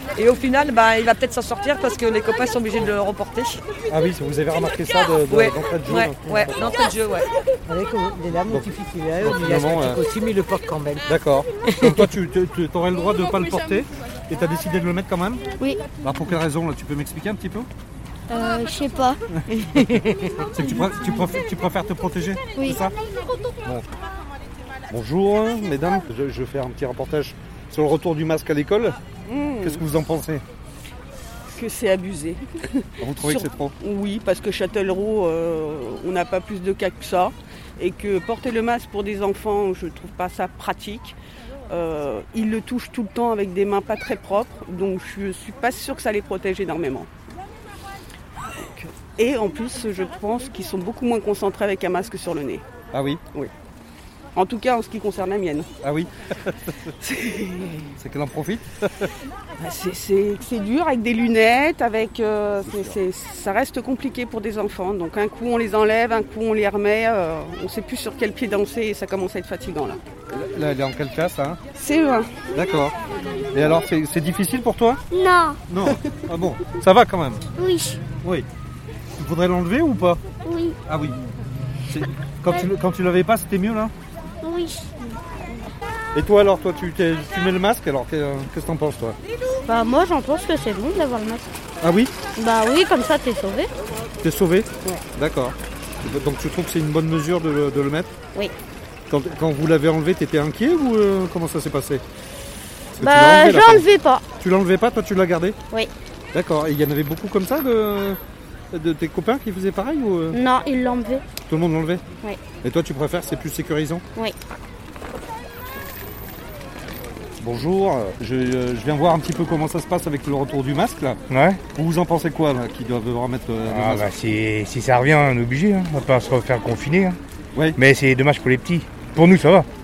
Et au final, ben, il va peut-être s'en sortir parce que les copains sont obligés de le reporter. Ah oui, vous avez remarqué ça de, de, Ouais, d'entrée de jeu, ouais, donc, ouais, d'accord. l'entrée de jeu, ouais. Vous voyez comment il est là, mon Donc- petit-fils, il est là, donc, euh, il est finalement, asthmatique aussi, mais il le porte quand même. D'accord. Donc toi, tu aurais le droit de ne pas le porter et tu as décidé de le mettre quand même Oui. Bah, pour quelle raison là Tu peux m'expliquer un petit peu Euh, je sais pas. C'est que tu, pré- tu préfères, tu préfères te protéger Oui. C'est ça Bon. Bonjour, mesdames. Je, je vais faire un petit reportage sur le retour du masque à l'école. Qu'est-ce que vous en pensez que c'est abusé. Vous trouvez que c'est trop Oui, parce que Châtellerault, euh, on n'a pas plus de cas que ça. Et que porter le masque pour des enfants, je ne trouve pas ça pratique. Euh, ils le touchent tout le temps avec des mains pas très propres, donc je ne suis pas sûre que ça les protège énormément. Donc, Et en plus, je pense qu'ils sont beaucoup moins concentrés avec un masque sur le nez. Ah oui Oui. En tout cas, en ce qui concerne la mienne. Ah oui C'est qu'elle en profite Bah, c'est- C'est c'est dur avec des lunettes, avec euh, c'est- c'est- ça reste compliqué pour des enfants. Donc un coup on les enlève, un coup on les remet, euh, on ne sait plus sur quel pied danser et ça commence à être fatigant là. Là, elle est en quelle classe hein CE1, D'accord. Et alors, c'est c'est difficile pour toi Non, Non. Ah bon Ça va quand même oui, Oui. Il faudrait l'enlever ou pas oui, Ah oui. C'est- Quand tu, le- quand tu l'avais pas, c'était mieux là oui. Et toi alors, toi, tu, t'es- tu mets le masque alors qu'est- euh, Qu'est-ce que t'en penses toi Bah moi j'en pense que c'est bon d'avoir le masque. Ah oui Bah oui, comme ça t'es sauvé. T'es sauvé D'accord. Donc tu trouves que c'est une bonne mesure de le, de le mettre Oui. Quand, quand vous l'avez enlevé, t'étais inquiet ou euh, comment ça s'est passé Parce que tu l'as Bah enlevé, là, j'en fais pas. Tu l'enlevais pas, toi tu l'as gardé Oui. D'accord, et il y en avait beaucoup comme ça de, de tes copains qui faisaient pareil ou euh, Non, il l'enlevé. tout le monde l'enlevait Oui. Et toi tu préfères, c'est plus sécurisant Oui. Bonjour, je, euh, je viens voir un petit peu comment ça se passe avec le retour du masque là. Ouais, Vous en pensez quoi là, qui doivent remettre euh, le ah, masque bah, si, si ça revient, on est obligé, hein. on va pas se refaire confiner. hein. Ouais. Mais c'est dommage pour les petits. Pour nous, ça va.